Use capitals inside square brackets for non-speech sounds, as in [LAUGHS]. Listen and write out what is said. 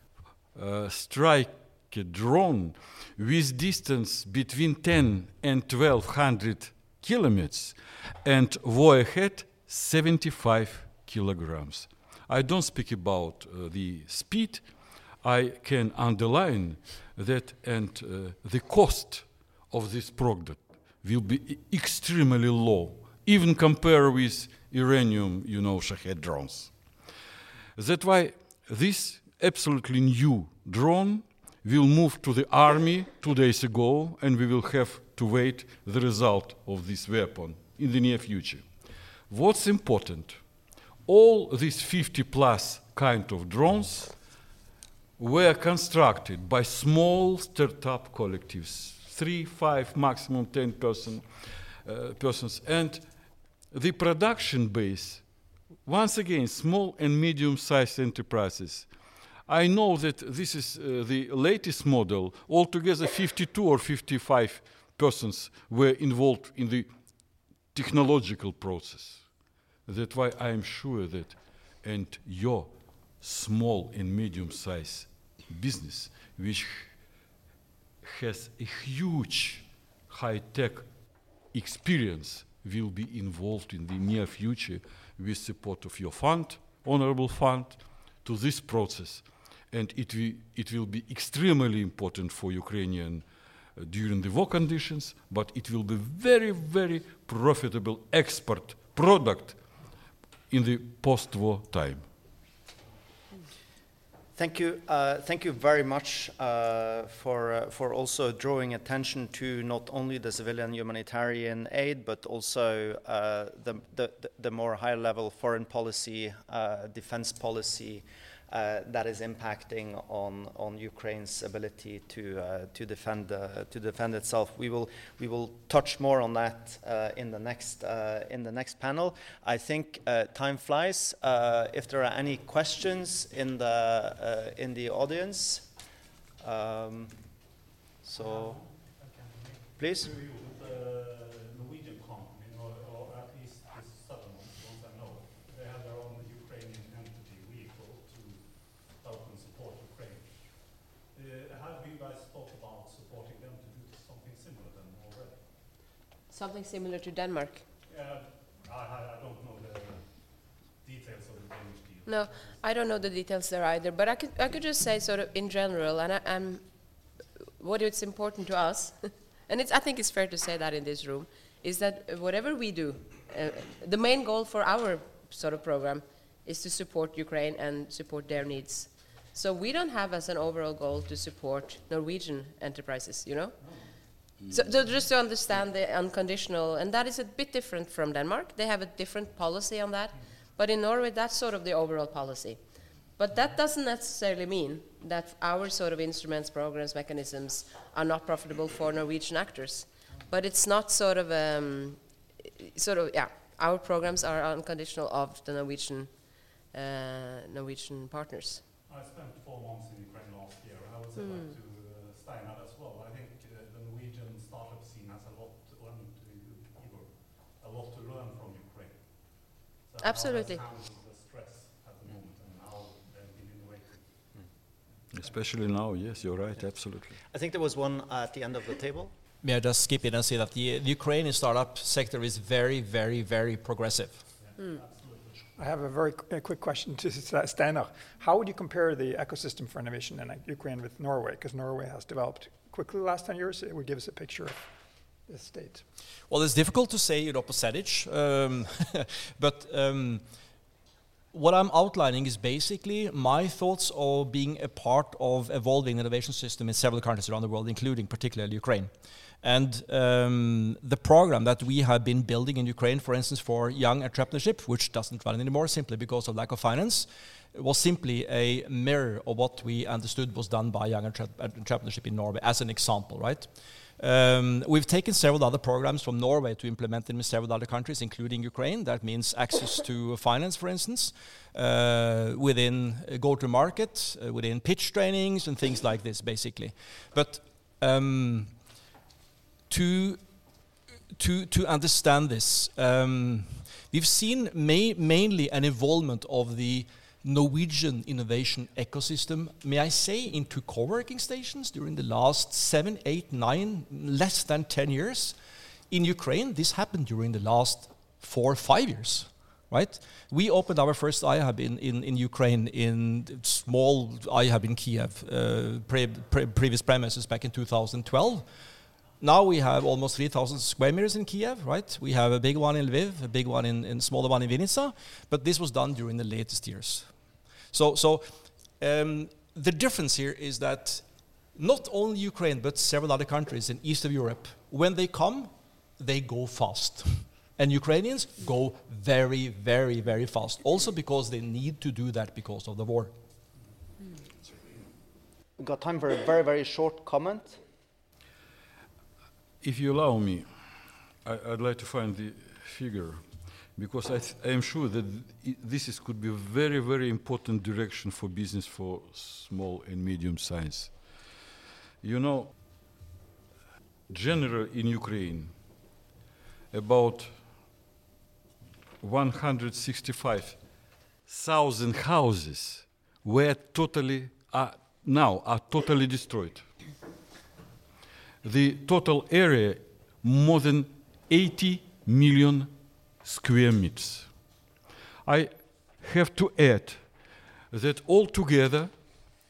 uh, strike drone with distance between 10 and 1200 kilometers and weigh ahead 75 kilograms. I don't speak about uh, the speed. I can underline that, and uh, the cost of this product will be extremely low, even compared with Iranian, you know, Shahed drones. That's why this absolutely new drone will move to the army two days ago, and we will have to wait the result of this weapon in the near future. What's important? All these 50 plus kind of drones were constructed by small startup collectives, three, five, maximum 10 person, uh, persons, and the production base, once again, small and medium sized enterprises I know that this is uh, the latest model. Altogether, 52 or 55 persons were involved in the technological process. That's why I am sure that, and your small and medium sized business, which has a huge high tech experience, will be involved in the near future with support of your fund, honorable fund, to this process and it, will, it will be extremely important for Ukrainian uh, during the war conditions, but it will be very, very profitable export product in the post-war time. Thank you. Uh, thank you very much uh, for, uh, for also drawing attention to not only the civilian humanitarian aid, but also uh, the, the, the, more high level foreign policy, uh, defense policy, that is impacting on, on Ukraine's ability to, uh, to, defend, uh, to defend itself. We will, we will touch more on that uh, in, the next, uh, in the next panel. I think uh, time flies. if there are any questions in the, in the audience, um, so please. Something similar to Denmark. Yeah, I, I don't know the details of the Danish deal. No, I don't know the details there either, but I could, I could just say sort of in general, and I, I'm, what it's important to us, [LAUGHS] and it's, I think it's fair to say that in this room, is that whatever we do, uh, the main goal for our sort of program is to support Ukraine and support their needs. So we don't have as an overall goal to support Norwegian enterprises, you know? So, so just to understand the unconditional, and that is a bit different from Denmark. They have a different policy on that. But in Norway, that's sort of the overall policy. But that doesn't necessarily mean that our sort of instruments, programs, mechanisms are not profitable for Norwegian actors. But it's not sort of, um, sort of, yeah, our programs are unconditional of the Norwegian, uh, Norwegian partners. I spent four months in Ukraine last year, and I would say that to uh, Steinar as well. I think uh, the Norwegian startup scene has a lot, to, and to Igor, a lot to learn from Ukraine. So Absolutely. How has handled the stress at the moment and how they've been innovative. Hmm. Especially now, yes, you're right, absolutely. I think there was one at the end of the table. May I just skip in and say that the, the Ukrainian startup sector is very, very, very progressive. Hmm. I have a very qu- a quick question to St- uh, Steinar. How would you compare the ecosystem for innovation in uh, Ukraine with Norway? Because Norway has developed quickly the last 10 years. It would give us a picture of the state. Well, it's difficult to say, you know, percentage, um, [LAUGHS] but um, what I'm outlining is basically my thoughts of being a part of evolving the innovation system in several countries around the world, including particularly Ukraine. And um, the program that we have been building in Ukraine, for instance, for young entrepreneurship, which doesn't run anymore simply because of lack of finance, was simply a mirror of what we understood was done by young entre- entrepreneurship in Norway, as an example, right? Um, we've taken several other programs from Norway to implement them in several other countries, including Ukraine. That means access to finance, for instance, uh, within uh, go-to-market, uh, within pitch trainings, and things like this, basically. But um, to to to understand this, um, we've seen ma- mainly an involvement of the Norwegian innovation ecosystem, may I say, into co-working stations during the last seven, eight, nine, less than ten years. In Ukraine, this happened during the last four, five years. Right? We opened our first iHub in, in, in Ukraine in small iHub in Kiev, uh, pre, pre, previous premises back in 2012. Now we have almost 3,000 square meters in Kiev, right? We have a big one in Lviv, a big one in, in smaller one in Vinnytsia, but this was done during the latest years. So, so um, the difference here is that not only Ukraine, but several other countries in east of Europe, when they come, they go fast. And Ukrainians go very, very, very fast. Also because they need to do that because of the war. We've got time for a very, very short comment. If you allow me, I, would like to find the figure because I, I am sure that this is, could be a very, very important direction for business for small and medium size. You know, general in Ukraine, about 165,000 houses were totally, are now are totally destroyed the total area more than 80 million square meters. I have to add that altogether